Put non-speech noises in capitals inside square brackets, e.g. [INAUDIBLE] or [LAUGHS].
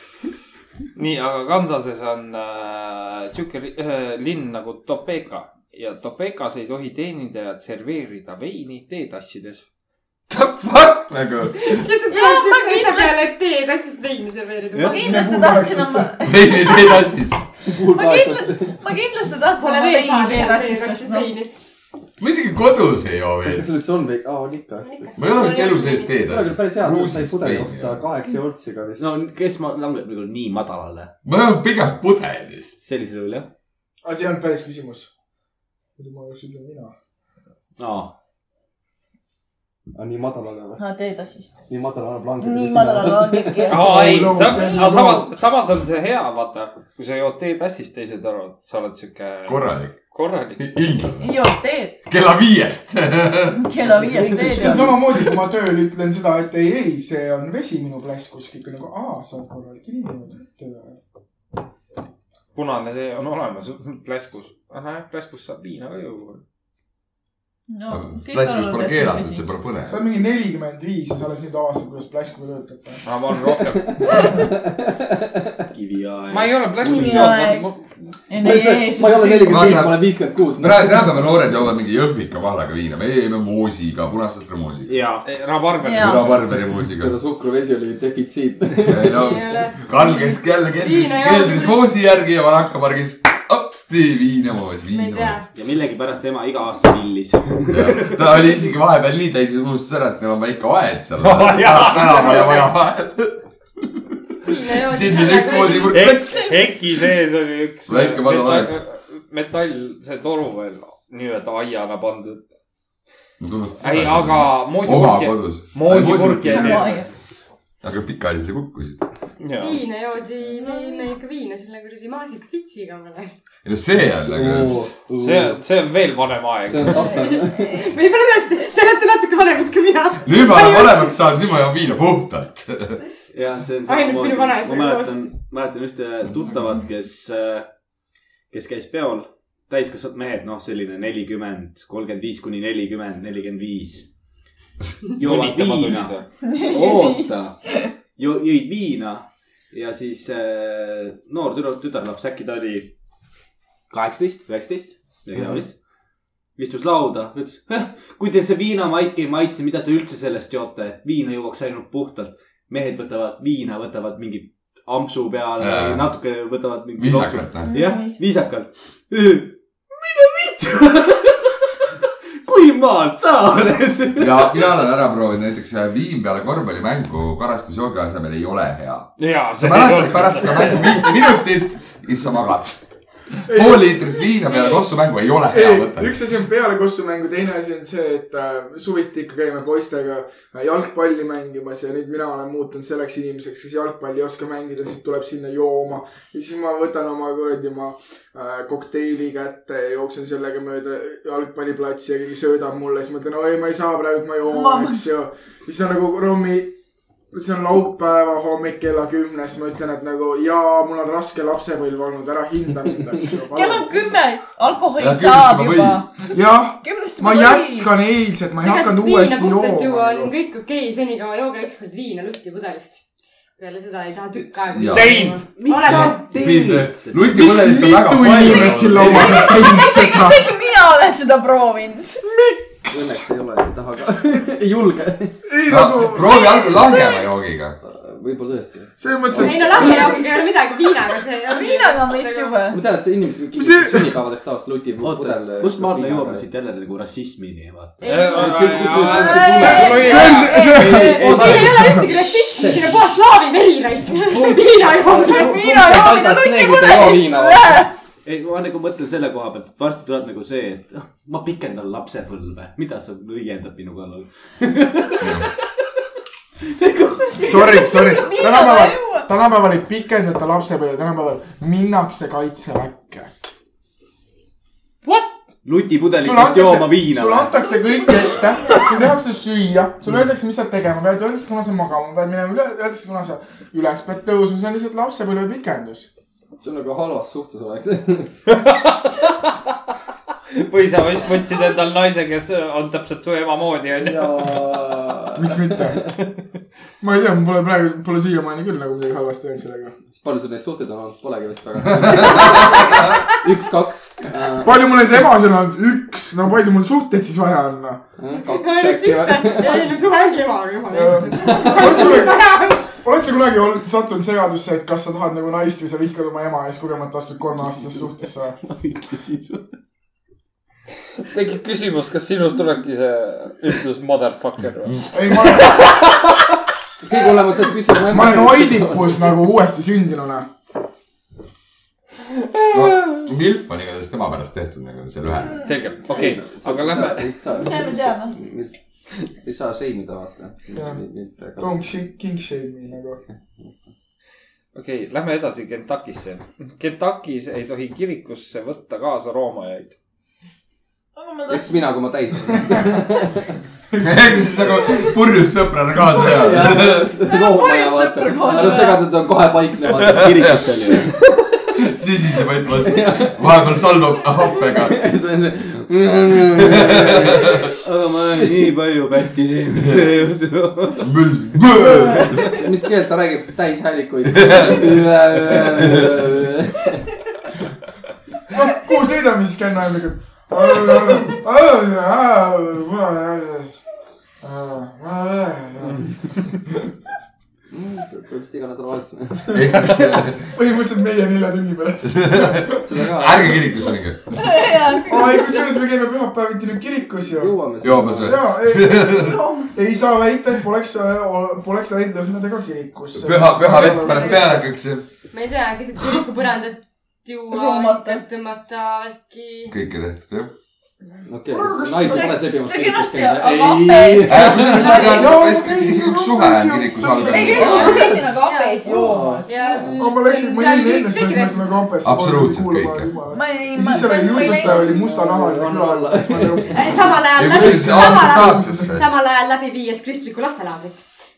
nii , aga Kansases on äh, sihuke li- äh, linn nagu Topeka ja Topekas ei tohi teenindajad serveerida veini teetassides . The fuck nagu , lihtsalt Jaa, tuleb ma siukse asja kindlasti- peale , et teed asjast veini serveerida ma . kindlasti Nagu tahtsin oma , ei ei tee ta siis . kuhu ma kindlasti , ma kindlasti tahtsin Pole oma veel veini saanud teed teed asjast , asjast sest noh , veini . ma isegi kodus ei joo kas veits . sul üldse on või ? aa , on ikka . ma ei ole vist elu sees teed praegu asjast . päris hea , sa said Kruusist pudeli veini, osta jah. kaheksa jortsiga vist . no kes ma langeb nagu nii madalale , ma joon pigem pudelist . sellisel juhul jah aga see ei olnud päris küsimus . muidu ma oleks ütelnud mina . no. ? aga nii madalale või ? no teed asjast . nii madal annab langeda . nii madalal on kõik jah . aa , ei , No, aga no. samas , samas on see hea , vaata , kui sa jood teetassist , teised arvavad , et sa oled sihuke korralik , korralik . inglane . jood teed , kella viiest . kella viiest teed [LAUGHS] see on ja samamoodi , kui ma tööl ütlen seda , et ei , ei , see on vesi minu plaskus . kõik on nagu , aa , sa oled korralik inimene . töö ajal . punane tee on olemas pläskus . aga nojah , pläskus saab viina ka juua . no, plassis Nagu pole keelatud , see pole põnev sa . oled mingi nelikümmend viis ja sa alles nüüd avastad , kuidas plaskuga töötab . aga ma olen rohkem . kiviaeg ma ei ole pläskus Nii aeg. joonud . ma ei saa , ma ei ole nelikümmend viis , ma olen viiskümmend kuus . praegu tänapäeva noored joovad mingi jõhvika mahlaga viina , meie jõime moosiga , punasastra moosiga . jaa , rabarber Jaa. . külaparveri moosiga . selle suhkruvesi oli defitsiit . ei no , Karl käis jälle keldris , keldris moosi järgi ja vanaka pargis hopsti viinamoos , ma ei tea viinamoos .. ja millegipärast ema iga aasta pillis . ta oli isegi vahepeal nii täis , et unustas ära , et tal on väike aed seal Oh, [LAUGHS] jaa. tänava ja maja vahel . siin oli üks moosikurt Hek- , heki sees oli üks äh, Väike madalaid. metall, metall , see toru veel nii-öelda aiana pandud . ma tunnistan . ei , aga nagu oma moosikurt jäi . kodus . moosikurt jäi [LAUGHS] meelde . aga pikali sa kukkusid . viina joodi , me jõime ikka viina nagu selle kuradi maasikafitsiga omale . ei no see on nagu , see , see on veel vanem aeg see . on [LAUGHS] tapmine . või pole tõesti , te olete natuke vanemad kui mina . nüüd ma olen vanemaks saanud , nüüd ma joon viina puhtalt . jah , see on Ainult minu ma vanaisaga mäletan , mäletan ühte tuttavat , kes , kes käis peol . täiskasvanud mehed , noh , selline nelikümmend , kolmkümmend viis kuni nelikümmend , nelikümmend viis . joovad viina , oota , jõid viina ja siis äh, Mhm. noor tüdruk , tütarlaps , äkki ta oli kaheksateist , üheksateist , midagi taolist . istus lauda , ütles , kui teil see viina maik ei maitse , mida te üldse sellest joote , et viina jõuaks ainult puhtalt . mehed võtavad viina , võtavad mingit ampsu peale Jaa. või natuke võtavad mingi . viisakalt noh. on . jah , viisakalt . mida vittu ? [LAUGHS] kui maalt sa oled ? ja mina olen ära proovinud näiteks äh, viin peale korvpallimängu karastusjoogi asemel ei ole hea . jaa , sa mäletad pärast seda mängu viite minutit , siis sa magad . pool liitrit viina peale kossumängu ei ole hea ei , mõte . üks asi on pealekossumängu , teine asi on see , et äh, suviti ikka käime poistega äh, jalgpalli mängimas ja nüüd mina olen muutunud selleks inimeseks , kes jalgpalli ei oska mängida , siis tuleb sinna jooma . ja siis ma võtan oma kuradi oma äh, kokteili kätte ja jooksen sellega mööda jalgpalliplatsi ja keegi söödab mulle , siis mõtlen , oi , ma ei saa praegu , ma joon , eks ju . siis on nagu rommi see on laupäeva hommik kella kümnest , ma ütlen , et nagu jaa , mul on raske lapsepõlv olnud , ära hinda mind , eks ju . kell on kümme , alkoholi Ja küll saab ma võin. juba . jah , kümnest ma . jätkan eilset , ma ei hakanud uuesti juua on jooma . kõik okei okay, , senikaua jooge ükskord viina lutti pudelist . peale seda ei taha tükk aega . Jaa. Teinud. miks sa ? miks mitu inimest siin lauas on teinud seda ? isegi mina olen seda proovinud . õnneks ei ole , ei taha ka , ei julge . ei No, nagu , proovi algul lahjema joogiga . võib-olla tõesti . selles mõttes , ei no et lahja joogiga ei ole midagi , viinaga see . viinaga on veits . juba . ma tean , et see inimesed Mis see- kindlasti sünnipäevadeks tavaliselt luti oota pudel ., kust maalt me jõuame ? siit jälle nagu rassismini ? [LAUGHS] meil see on , see on , nagu- [LAUGHS] ei ole ühtegi rassismi , siin on puhas slaavi meri raisk . viina jooma . viina joomine luti pudelist . ei , ma nagu mõtlen selle koha pealt , et varsti tuleb nagu see , et ah, ma pikendan lapsepõlve , mida sa õiendad minu kallal . sorry , sorry , Viinaga tänapäeval , juua . tänapäeval ei pikendata lapsepõlve , tänapäeval minnakse kaitseväkke . sulle nutipudelitest jooma antakse , viina sulle . antakse kõik ette , sulle tehakse süüa , sulle öeldakse , mis sa tegema pead , öeldakse , kuna sa magama pead minema , öeldakse , kuna sa üles pead tõusma , see on lihtsalt lapsepõlve pikendus . see on nagu halvas suhtes oleks . või sa võt- võtsid endal naise , kes on täpselt su ema moodi onju . ja . miks mitte ? ma ei tea , mul pole praegu , pole siiamaani küll nagu midagi halvasti öelnud sellega . palju sul neid suhteid on olnud , polegi vist väga . üks-kaks . palju mul neid ebasid on olnud ? üks , no palju mul suhteid siis vaja on ? Äh, kaks [LAUGHS] ainult äkki ühte või ?, ei no nagu suhe ongi emaga oled sa , jumala oled sa kunagi olnud , sattunud segadusse , et kas sa tahad nagu naist või sa vihkad oma ema ja siis kogemata astud kolmeaastasesse suhtesse või ? tekib küsimus , kas sinust tulebki see ütlus motherfucker või ? ei , ma olen , kõige hullem on see , et küsib . ma olen . oidipus nagu uuesti sündinuna . milf on igatahes tema pärast tehtud nagu seal ühel . selge , okei okay. , aga lähme . Mis me teame? ? ei saa seimida , Jah. vaata . Don't shake , king shake me nagu . okei okay, , lähme edasi Kentuckisse . Kentuckis ei tohi kirikusse võtta kaasa roomajaid . [LAUGHS] eks mina , kui ma täis olen . ehk [LAUGHS] siis nagu purjus sõprale kaasa veas . purjus sõpru kaasa ära sega teda kohe paiknema . kirikus oli . sisiseb ainult vastu , vahepeal solvab happega . see on see . aga ma olen nii palju pätti [LAUGHS] teinud . mis keelt ta räägib , täis häälikuid . noh , kuhu sõidame siis , Ken Aimlik ? põhimõtteliselt iga nädal vahetasime . ehk siis äh, põhimõtteliselt meie nelja tunni pärast . seda ka . ärge kirikusse minge , aa , ei kusjuures me käime pühapäeviti nüüd kirikus ju . jõuame . joomas või ? jaa , ei , [LAUGHS] ei saa väita , et poleks , poleks läinud lõhnadega kirikusse . püha , püha vett paned peale , hakkaks ma ei tea , keset kirikupõrandat juua , Ruumata. ikka tõmmata äkki . kõike tehtud jah . okei , naised pole sebimas . see kenasti , aga apes . kusjuures väga hästi , isegi üks suve on kirikus ei , ei , ma alganud . käisin aga apes joomas . aga ma läksin , ma jäin enne seda , siis ma läksin nagu apesse . Absoluutselt kõike. ja ma ei , ma . siis seal oli jutlustaja oli mustanahaline Anna alla. [LAUGHS] külaline . samal ajal ja . kusjuures aastast aastasse . samal ajal läbi viies kristlikku lastelaagrit .